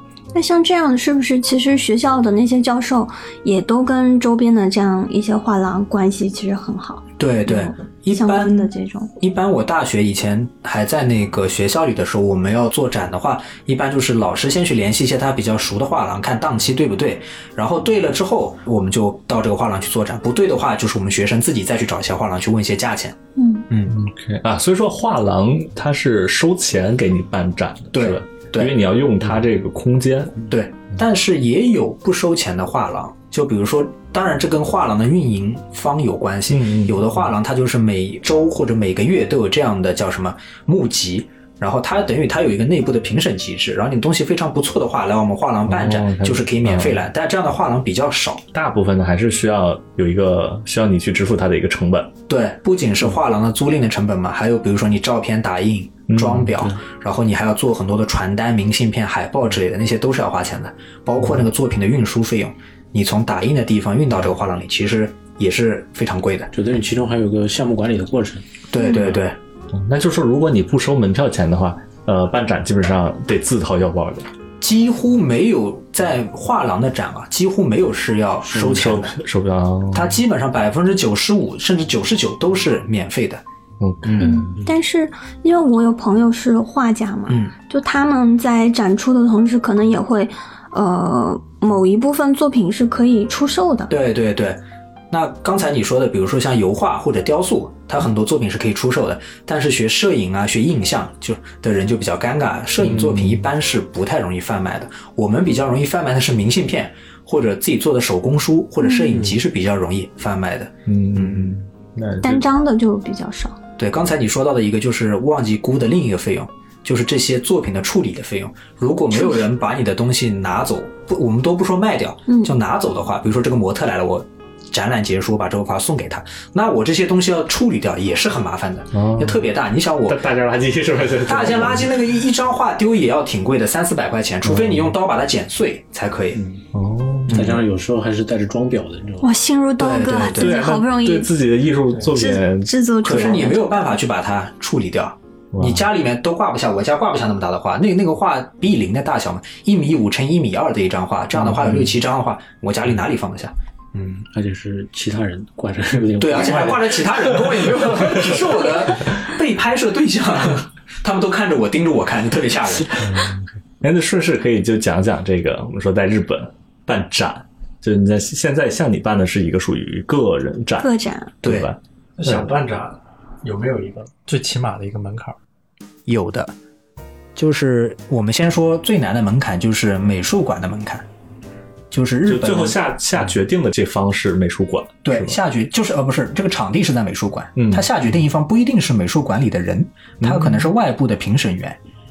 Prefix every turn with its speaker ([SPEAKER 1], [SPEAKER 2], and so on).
[SPEAKER 1] 那像这样，是不是其实学校的那些教授也都跟周边的这样一些画廊关系其实很好？
[SPEAKER 2] 对对，一
[SPEAKER 1] 相
[SPEAKER 2] 般
[SPEAKER 1] 关的这种。
[SPEAKER 2] 一般我大学以前还在那个学校里的时候，我们要做展的话，一般就是老师先去联系一些他比较熟的画廊，看档期对不对，然后对了之后，我们就到这个画廊去做展。不对的话，就是我们学生自己再去找一些画廊去问一些价钱。
[SPEAKER 1] 嗯，
[SPEAKER 2] 嗯，
[SPEAKER 3] ，OK 啊，所以说画廊它是收钱给你办展的，
[SPEAKER 2] 对
[SPEAKER 3] 是吧？
[SPEAKER 2] 对
[SPEAKER 3] 因为你要用它这个空间，
[SPEAKER 2] 对。但是也有不收钱的画廊，就比如说，当然这跟画廊的运营方有关系。
[SPEAKER 3] 嗯嗯
[SPEAKER 2] 有的画廊它就是每周或者每个月都有这样的叫什么募集，然后它等于它有一个内部的评审机制，然后你东西非常不错的话，来我们画廊办展、
[SPEAKER 3] 哦它
[SPEAKER 2] 就是可以免费来，但这样的画廊比较少。
[SPEAKER 3] 大部分呢还是需要有一个需要你去支付它的一个成本。
[SPEAKER 2] 对，不仅是画廊的租赁的成本嘛，还有比如说你照片打印、装裱，然后你还要做很多的传单、明信片、海报之类的，那些都是要花钱的，包括那个作品的运输费用，你从打印的地方运到这个画廊里，其实也是非常贵的。
[SPEAKER 4] 就等于其中还有个项目管理的过程。
[SPEAKER 2] 对对对，
[SPEAKER 3] 那就是说，如果你不收门票钱的话，呃，办展基本上得自掏腰包的。
[SPEAKER 2] 几乎没有在画廊的展啊，几乎没有是要收钱
[SPEAKER 3] 收
[SPEAKER 2] 的。
[SPEAKER 3] 收不了，
[SPEAKER 2] 它基本上百分之九十五甚至九十九都是免费的。
[SPEAKER 3] OK，
[SPEAKER 1] 但是因为我有朋友是画家嘛，
[SPEAKER 2] 嗯
[SPEAKER 1] 就他们在展出的同时，可能也会呃某一部分作品是可以出售的。
[SPEAKER 2] 对对对。那刚才你说的，比如说像油画或者雕塑，它很多作品是可以出售的，但是学摄影啊、学影像就的人就比较尴尬。摄影作品一般是不太容易贩卖的，我们比较容易贩卖的是明信片或者自己做的手工书或者摄影集是比较容易贩卖的。
[SPEAKER 3] 嗯嗯，那
[SPEAKER 1] 单张的就比较少。
[SPEAKER 2] 对，刚才你说到的一个就是忘记估的另一个费用，就是这些作品的处理的费用。如果没有人把你的东西拿走，不，我们都不说卖掉
[SPEAKER 1] 嗯，
[SPEAKER 2] 就拿走的话，比如说这个模特来了，我展览结束，我把这幅画送给他，那我这些东西要处理掉也是很麻烦的，
[SPEAKER 5] 哦
[SPEAKER 2] 也特别大。你想我
[SPEAKER 3] 大。大件垃圾是吧？
[SPEAKER 2] 大件 垃圾那个一一张画丢也要挺贵的，三四百块钱，除非你用刀把它剪碎才可以。
[SPEAKER 5] 哦，
[SPEAKER 2] 嗯
[SPEAKER 4] 再加上有时候还是带着装裱的，你知道吗？
[SPEAKER 1] 哇，心如刀割，啊
[SPEAKER 2] 对对对
[SPEAKER 1] 自己
[SPEAKER 3] 对，
[SPEAKER 1] 好不容
[SPEAKER 3] 对
[SPEAKER 1] 易
[SPEAKER 3] 自己的艺术作品，
[SPEAKER 1] 制制作出
[SPEAKER 2] 可
[SPEAKER 1] 来
[SPEAKER 2] 是
[SPEAKER 1] 的，
[SPEAKER 2] 你没有办法去把它处理掉，你家里面都挂不下，我家挂不下那么大的画，那那个画比零的大小嘛，一米五乘一米二的一张画，这样的话有六七张的话，我家里哪里放得下？嗯，
[SPEAKER 4] 而且是其他人挂着有点
[SPEAKER 2] 对，而且还挂着其他人，跟我也没有， 只是我的被拍摄对象， 他们都看着我，盯着我看，就特别吓人。
[SPEAKER 3] 哎，那顺势可以就讲讲这个，我们说在日本办展，就是你在现在像你办的是一个属于个人展，
[SPEAKER 1] 个展。
[SPEAKER 3] 对吧？
[SPEAKER 5] 想办展有没有一个最起码的一个门槛儿？
[SPEAKER 2] 有的，就是我们先说最难的门槛，就是美术馆的门槛，就是日
[SPEAKER 3] 就
[SPEAKER 2] 本
[SPEAKER 3] 最后
[SPEAKER 2] 的
[SPEAKER 3] 下下决定的这方是美术馆，是
[SPEAKER 2] 对，
[SPEAKER 3] 吧
[SPEAKER 2] 下决就是呃不是这个场地是在美术馆，
[SPEAKER 3] 嗯
[SPEAKER 2] 他下决定一方不一定是美术馆里的人，他可能是外部的评审员，